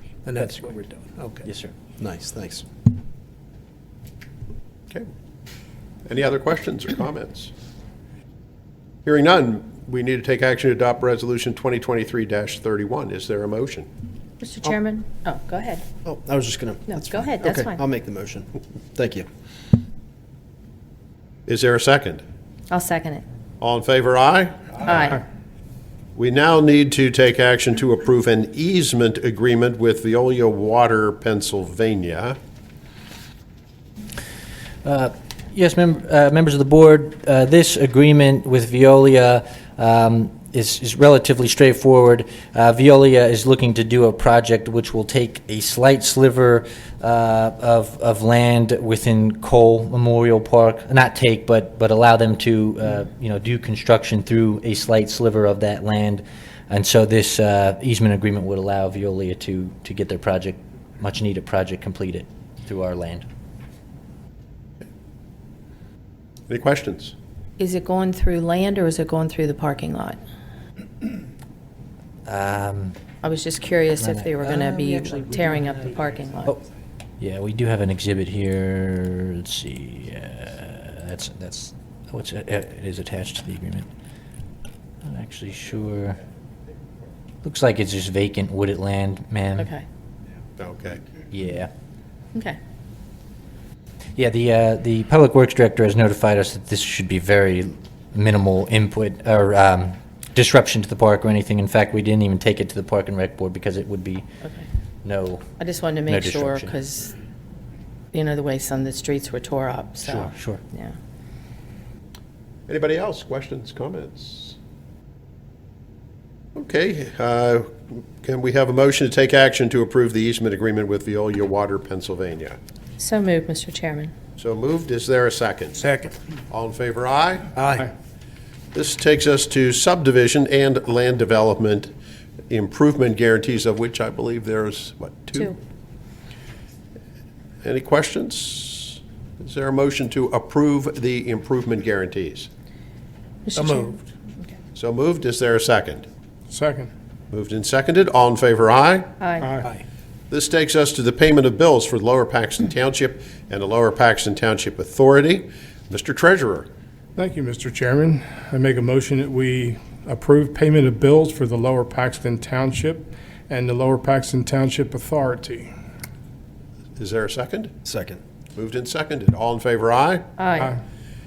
and that's what we're doing. Okay. Yes, sir. Nice, thanks. Okay. Any other questions or comments? Hearing none, we need to take action to adopt Resolution 2023-31. Is there a motion? Mr. Chairman, oh, go ahead. Oh, I was just gonna. No, go ahead, that's Okay, fine. I'll make the motion. Thank you. Is there a second? I'll second it. All in favor, aye? Aye. We now need to take action to approve an easement agreement with Veolia Water Pennsylvania. Yes, mem- uh, members of the board, uh, this agreement with Veolia um, is is relatively straightforward. Uh, Veolia is looking to do a project which will take a slight sliver uh, of of land within Cole Memorial Park, not take, but but allow them to, uh, you know, do construction through a slight sliver of that land. And so this uh, easement agreement would allow Veolia to to get their project, much-needed project completed through our land. Any questions? Is it going through land or is it going through the parking lot? Um, Uh, I was just curious if they were going to be tearing up the parking lot. Oh, yeah, we do have an exhibit here. Let's see. Uh, that's that's oh, it's, uh, it is attached to the agreement. Not actually sure. Looks like it's just vacant wooded land, ma'am. Okay, Okay. Yeah. okay. Yeah, the, uh, the Public Works Director has notified us that this should be very minimal input or um, disruption to the park or anything. In fact, we didn't even take it to the Park and Rec Board because it would be Okay. no. I just wanted to No make sure, disruption. because, you know, the way some of the streets were tore up, so. Sure, sure. Yeah. Anybody else? Questions, comments? Okay, uh, can we have a motion to take action to approve the easement agreement with Veolia Water Pennsylvania? So moved, Mr. Chairman. So moved. Is there a second? Second. All in favor, aye? Aye. This takes us to subdivision and land development improvement guarantees, of which I believe there's, what, two? Two. Any questions? Is there a motion to approve the improvement guarantees? So Mr. Chair- moved. So moved. Is there a second? Second. Moved and seconded. All in favor, aye? Aye. Aye. This takes us to the payment of bills for Lower Paxton Township and the Lower Paxton Township Authority. Mr. Treasurer, Thank you, Mr. Chairman. I make a motion that we approve payment of bills for the Lower Paxton Township and the Lower Paxton Township Authority. is there a second? Second. Moved and seconded. All in favor, aye? Aye.